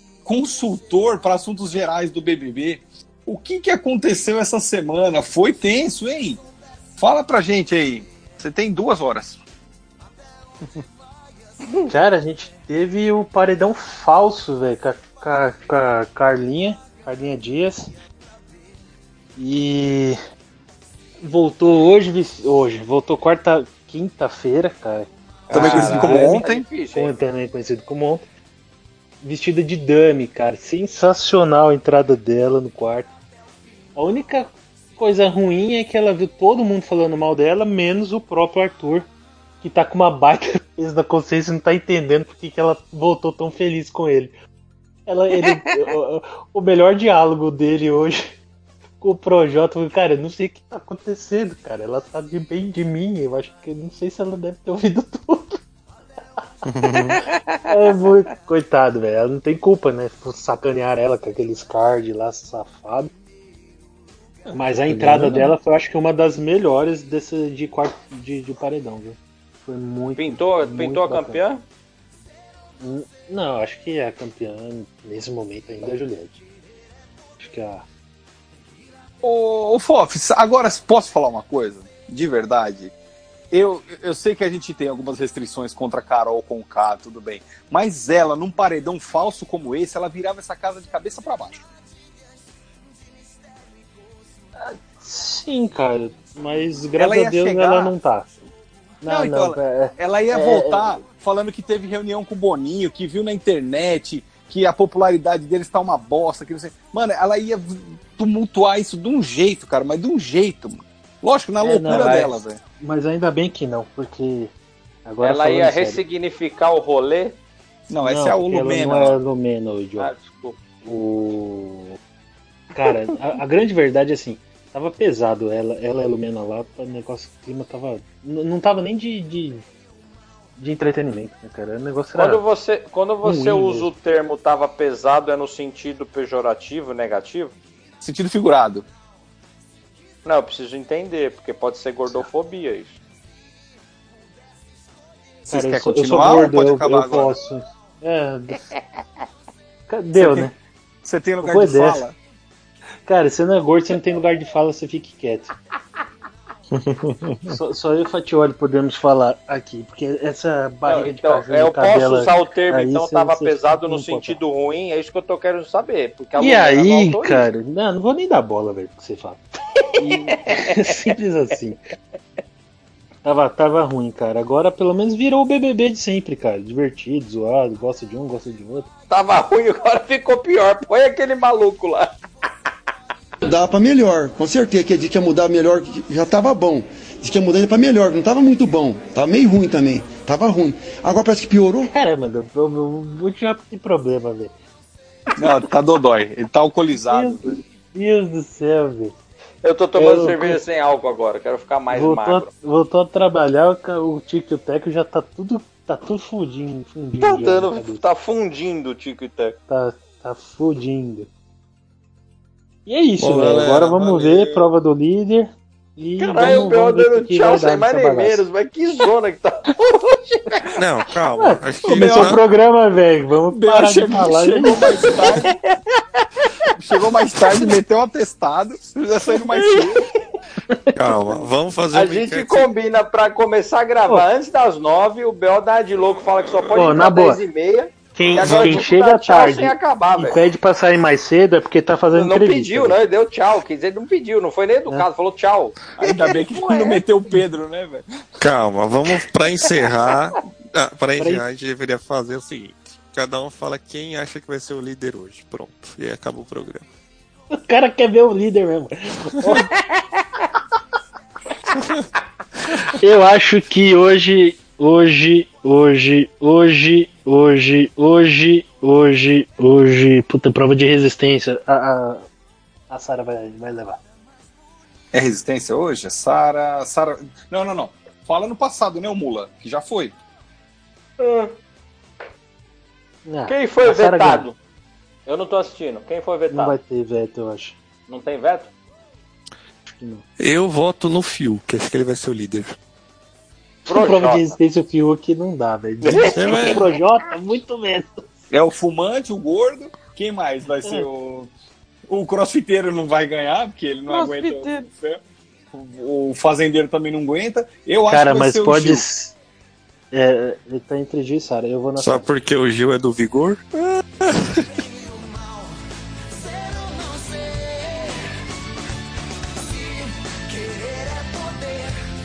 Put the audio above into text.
consultor para assuntos gerais do BBB, o que que aconteceu essa semana? Foi tenso, hein? Fala pra gente aí. Você tem duas horas. Cara, a gente teve o paredão falso, velho, com, a- com a- com a Carlinha, Carlinha Dias. E voltou hoje, hoje, voltou quarta, quinta-feira, cara. Também conhecido como ontem. como também conhecido como ontem. Vestida de dame, cara. Sensacional a entrada dela no quarto. A única coisa ruim é que ela viu todo mundo falando mal dela, menos o próprio Arthur, que tá com uma baita peso na consciência e não tá entendendo por que ela voltou tão feliz com ele. Ela, ele o, o melhor diálogo dele hoje com o Projota foi, cara, eu não sei o que tá acontecendo, cara. Ela tá de bem de mim. Eu acho que não sei se ela deve ter ouvido tudo. É muito coitado, velho. Ela não tem culpa, né? Por sacanear ela com aqueles card lá safado. Mas a entrada dela foi, acho que, uma das melhores desse de quarto de, de paredão, viu? Foi muito. Pintou, muito pintou a campeã? Hum, Não, acho que a campeã nesse momento ainda é a Juliette. Acho que a. Ô, ô Fofis, agora posso falar uma coisa? De verdade. eu, eu sei que a gente tem algumas restrições contra a Carol com o K, tudo bem. Mas ela, num paredão falso como esse, ela virava essa casa de cabeça para baixo. Sim, cara. Mas graças a Deus chegar... ela não tá. Não, não, então, não ela, é, ela, ia é, voltar é, falando que teve reunião com o Boninho, que viu na internet que a popularidade deles tá uma bosta. Que você... Mano, ela ia tumultuar isso de um jeito, cara, mas de um jeito. Mano. Lógico, na é, loucura não, dela, velho. Mas ainda bem que não, porque. Agora ela ia sério. ressignificar o rolê? Não, essa é a Lumena. Não é a Lumena, o Ah, desculpa. O. Cara, a, a, grande verdade é assim, tava pesado ela, ela e a Lumena lá, o negócio, o clima tava. Não tava nem de, de, de entretenimento, né, cara? O negócio quando era você Quando você usa mesmo. o termo tava pesado, é no sentido pejorativo, negativo? Sentido figurado. Não, eu preciso entender, porque pode ser gordofobia isso. Vocês querem continuar gordo, ou pode acabar eu agora? Posso. É. Deu, né? Você tem lugar Depois de dessa. fala? Cara, você não é gordo, você não tem lugar de fala, você fique quieto. só, só, eu e Fatioli podemos falar aqui, porque essa barriga então, de caju Eu posso usar o termo, aí, então tava pesado no sentido ruim, é isso que eu tô querendo saber. Porque e aí, cara, não, não vou nem dar bola, velho, que você fala. E... Simples assim. Tava, tava ruim, cara. Agora pelo menos virou o BBB de sempre, cara. Divertido, zoado, gosta de um, gosta de outro. Tava ruim, agora ficou pior. Põe aquele maluco lá. Dá pra melhor, com certeza. Que disse que ia mudar melhor, já tava bom. Disse que ia mudar pra melhor, não tava muito bom. Tava meio ruim também. Tava ruim. Agora parece que piorou. Caramba, o já tem problema, velho. Não, tá dodói. Ele tá alcoolizado. Meu Deus do céu, velho. Eu tô tomando eu, cerveja eu, sem álcool agora, quero ficar mais voltou, magro. Voltou a trabalhar, o Tico e o Teco já tá tudo. Tá tudo fundindo, fundindo. Tá, dando, tá fundindo o Tico e o Teco. Tá, tá fundindo. E é isso, Pô, galera. Agora vamos valeu. ver prova do líder. E Caralho, o Bel dando tchau sem mais nem menos, mas que zona que tá hoje. Não, calma. Acho que começou o programa, velho. Vamos parar chegou, de falar. Chegou mais tarde. chegou mais tarde, meteu um atestado, já saindo mais cedo. Calma, vamos fazer A gente combina pra começar a gravar antes das nove, o Bel dá de louco, fala que só pode entrar às dez e meia. Quem, quem chega tarde acabar, e véio. pede pra sair mais cedo é porque tá fazendo não entrevista. Não pediu, né? Ele deu tchau. Quer dizer, não pediu, não foi nem educado, é. falou tchau. Ainda bem que não meteu o Pedro, né, velho? Calma, vamos pra encerrar. ah, pra encerrar, a gente deveria fazer o seguinte: cada um fala quem acha que vai ser o líder hoje. Pronto. E aí acaba o programa. O cara quer ver o líder mesmo. Eu acho que hoje, hoje, hoje, hoje, hoje, hoje, hoje, hoje. Puta, prova de resistência. A, a, a Sara vai, vai levar. É resistência hoje? A Sara. Sara. Não, não, não. Fala no passado, né, o Mula? Que já foi. Hum. Quem foi vetado? Eu não tô assistindo. Quem foi vetado? Não vai ter veto, eu acho. Não tem veto? Eu voto no Fio, que acho que ele vai ser o líder. Projota. Prova de resistência o aqui não dá, velho. É, Projota, muito menos. É o fumante, o gordo. Quem mais vai ser o. O crossfiteiro não vai ganhar, porque ele não aguenta o... o fazendeiro também não aguenta. Eu Cara, acho que vai mas ser pode. O Gil. É, ele tá entre Gil e Sara. Eu vou na Só porque o Gil é do vigor?